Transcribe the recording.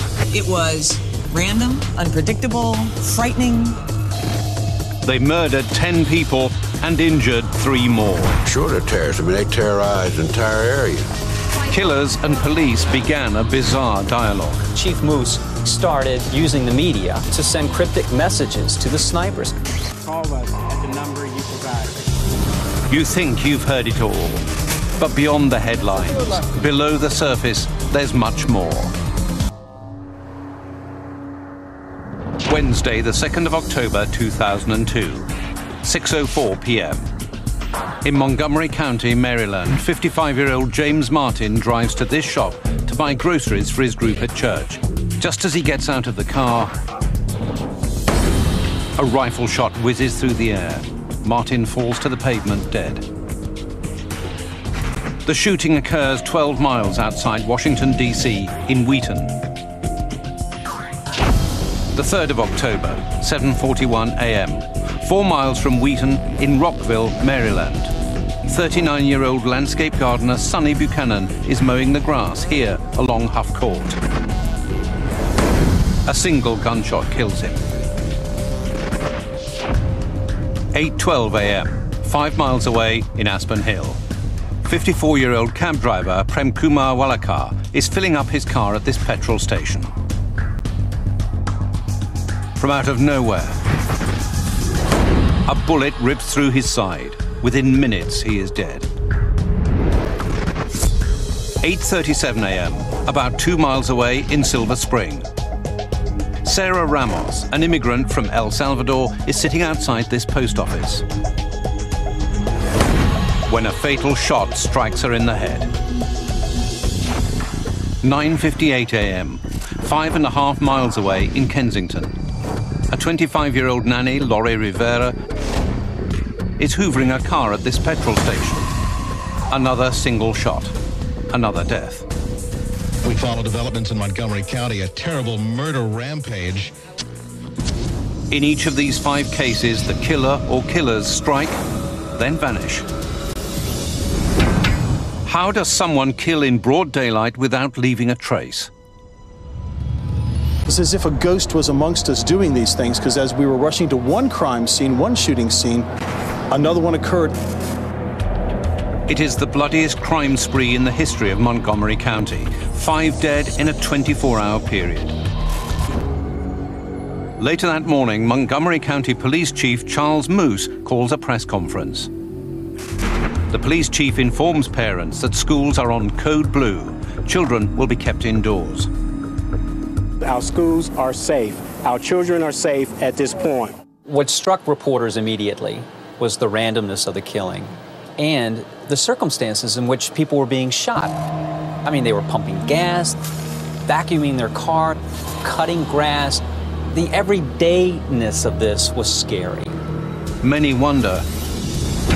It was random, unpredictable, frightening. They murdered 10 people and injured three more. Sure, they're terrorists. I mean, they terrorized the entire area. Killers and police began a bizarre dialogue. Chief Moose started using the media to send cryptic messages to the snipers. Call us at the number you provide. You think you've heard it all, but beyond the headlines, below the surface, there's much more. Wednesday, the 2nd of October 2002, 6:04 p.m. In Montgomery County, Maryland, 55-year-old James Martin drives to this shop to buy groceries for his group at church. Just as he gets out of the car, a rifle shot whizzes through the air. Martin falls to the pavement dead. The shooting occurs 12 miles outside Washington, D.C., in Wheaton. The 3rd of October, 7.41 a.m., four miles from Wheaton in Rockville, Maryland. 39-year-old landscape gardener Sonny Buchanan is mowing the grass here along Huff Court. A single gunshot kills him. 8.12 a.m., five miles away in Aspen Hill. 54-year-old cab driver Prem Kumar Walekar is filling up his car at this petrol station. From out of nowhere, a bullet rips through his side. Within minutes, he is dead. 8.37 a.m., about two miles away in Silver Spring. Sarah Ramos, an immigrant from El Salvador, is sitting outside this post office when a fatal shot strikes her in the head. 9.58 a.m., five and a half miles away in Kensington. A 25-year-old nanny, Lori Rivera, is hoovering a car at this petrol station. Another single shot, another death. We follow developments in Montgomery County, a terrible murder rampage. In each of these five cases, the killer or killers strike, then vanish. How does someone kill in broad daylight without leaving a trace? It's as if a ghost was amongst us doing these things, because as we were rushing to one crime scene, one shooting scene, another one occurred. It is the bloodiest crime spree in the history of Montgomery County. Five dead in a 24-hour period. Later that morning, Montgomery County Police Chief Charles Moose calls a press conference. The police chief informs parents that schools are on code blue. Children will be kept indoors. Our schools are safe. Our children are safe at this point. What struck reporters immediately was the randomness of the killing and the circumstances in which people were being shot. I mean, they were pumping gas, vacuuming their car, cutting grass. The everydayness of this was scary. Many wonder,